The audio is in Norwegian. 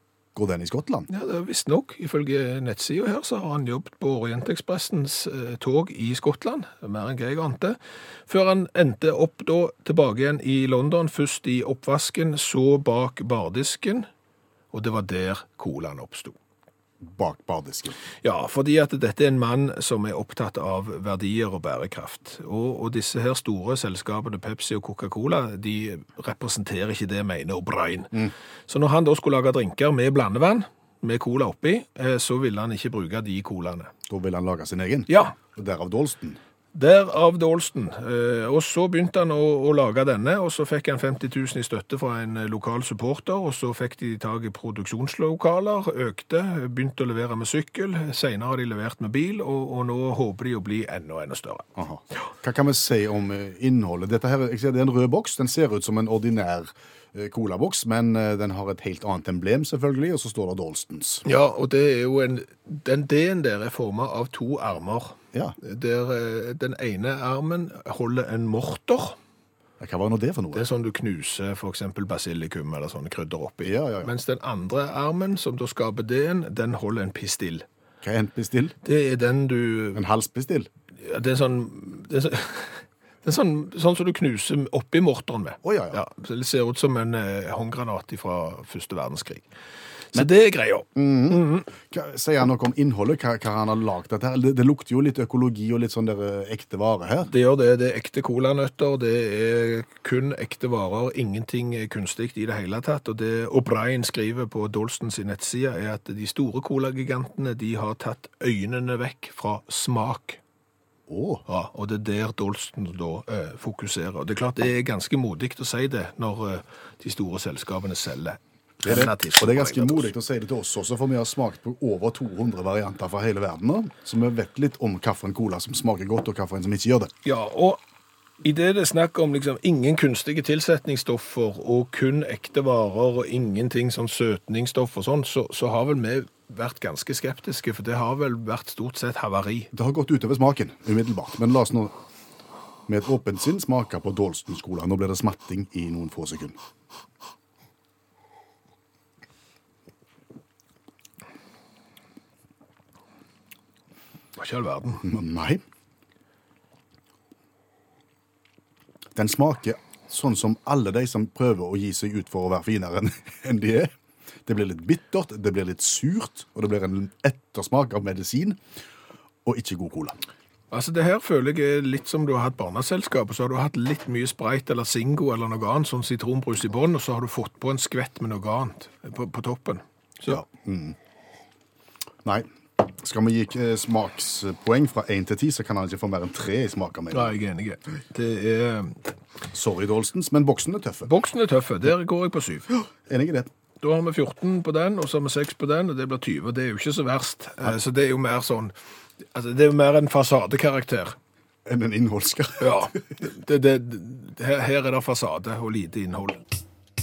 Går den i Skottland? Ja, det er Visstnok, ifølge nettsida her, så har han jobbet på Orientekspressens eh, tog i Skottland. Mer enn hva jeg ante. Før han endte opp da tilbake igjen i London, først i oppvasken, så bak bardisken. Og det var der colaen oppsto. Bak bardisken. Ja, fordi at dette er en mann som er opptatt av verdier og bærekraft. Og, og disse her store selskapene, Pepsi og Coca-Cola, de representerer ikke det, mener O'Brien. Så når han da skulle lage drinker med blandevann, med cola oppi, eh, så ville han ikke bruke de colaene. Da vil han lage sin egen. Ja, Og Derav Dolsten. Derav Dolsten. Eh, Og så begynte han å, å lage denne, og så fikk han 50 000 i støtte fra en eh, lokal supporter, og så fikk de tak i produksjonslokaler, økte, begynte å levere med sykkel, senere har de levert med bil, og, og nå håper de å bli enda, enda større. Aha. Hva kan vi si om eh, innholdet? Dette her, jeg ser Det er en rød boks. Den ser ut som en ordinær eh, colaboks, men eh, den har et helt annet emblem, selvfølgelig, og så står det Dolstons. Ja, og det er jo en, den D-en der er formet av to armer, Ja, der eh, den ene armen holder en morter, Hva var nå det for Det noe? er sånn du knuser for eksempel basilikum eller sånne krydder oppi. Ja, ja, ja. Mens den andre armen, som da skaper D-en, den holder en pistill. Hva er en pistill? Det er den du En halspistill? ja, Det er sånn det er, så- Det er sånn, sånn som du knuser oppi morteren med. Å, ja, ja. så det ser ut som en eh, håndgranat fra første verdenskrig. Så det er greia. Hva- Sier han noe om innholdet? Hva, hva han har lagd dette her? Det, det lukter jo litt økologi og litt sånn der eh, ekte vare her. Det gjør det. Det er ekte colanøtter, det er kun ekte varer, ingenting er kunstig i det hele tatt. Og det O'Brien skriver på Dolston sin nettside, er at de store colagigantene de har tatt øynene vekk fra smak. Å, Ja, og det er der Dolston da eh, fokuserer. Og Det er klart det er ganske modig å si det når eh, de store selskapene selger. det er det. relativt Og det er ganske bra, modig å si det til oss også, for vi har smakt på over 200 varianter fra hele verden nå. Så vi vet litt om hvilken cola som smaker godt, og hvilken som ikke gjør det. Ja, og i det det er snakk om liksom ingen kunstige tilsetningsstoffer og kun ekte varer og ingenting sånn søtningsstoff og sånn, så, så har vel vi vært ganske skeptiske, for det har vel vært stort sett havari. Det har gått utover smaken umiddelbart, men la oss nå med et åpent sinn smake på Dolston skole. Nå blir det smatting i noen få sekunder. Det var ikke all verden. Men Mm, Nei. Den smaker sånn som alle de som prøver å gi seg ut for å være finere enn- enn de er. Det blir litt bittert, det blir litt surt, og det blir en ettersmak av medisin. Og ikke god cola. Altså, det her føler jeg er litt som du har hatt barneselskap, og så har du hatt litt mye spreit eller Singo eller noe annet, sånn sitronbrus i bånn, og så har du fått på en skvett med noe annet eh, på, på toppen. Så, mm. Nei. Skal vi gi eh, smakspoeng fra én til ti, så kan han ikke få mer enn tre i smak av meg. ja, jeg er enig. Det er... Sorry, Dolstons, men boksen er tøff. Boksen er tøffe, der går jeg på syv. Enig i det. Da har vi 14 på den, og så har vi 6 på den, og det blir 20. Det er jo ikke så verst. Eh, Så det er jo mer sånn Altså, det er jo mer en fasadekarakter. Enn en innholdsker. Ja. Det, det, her, her er det fasade og lite innhold.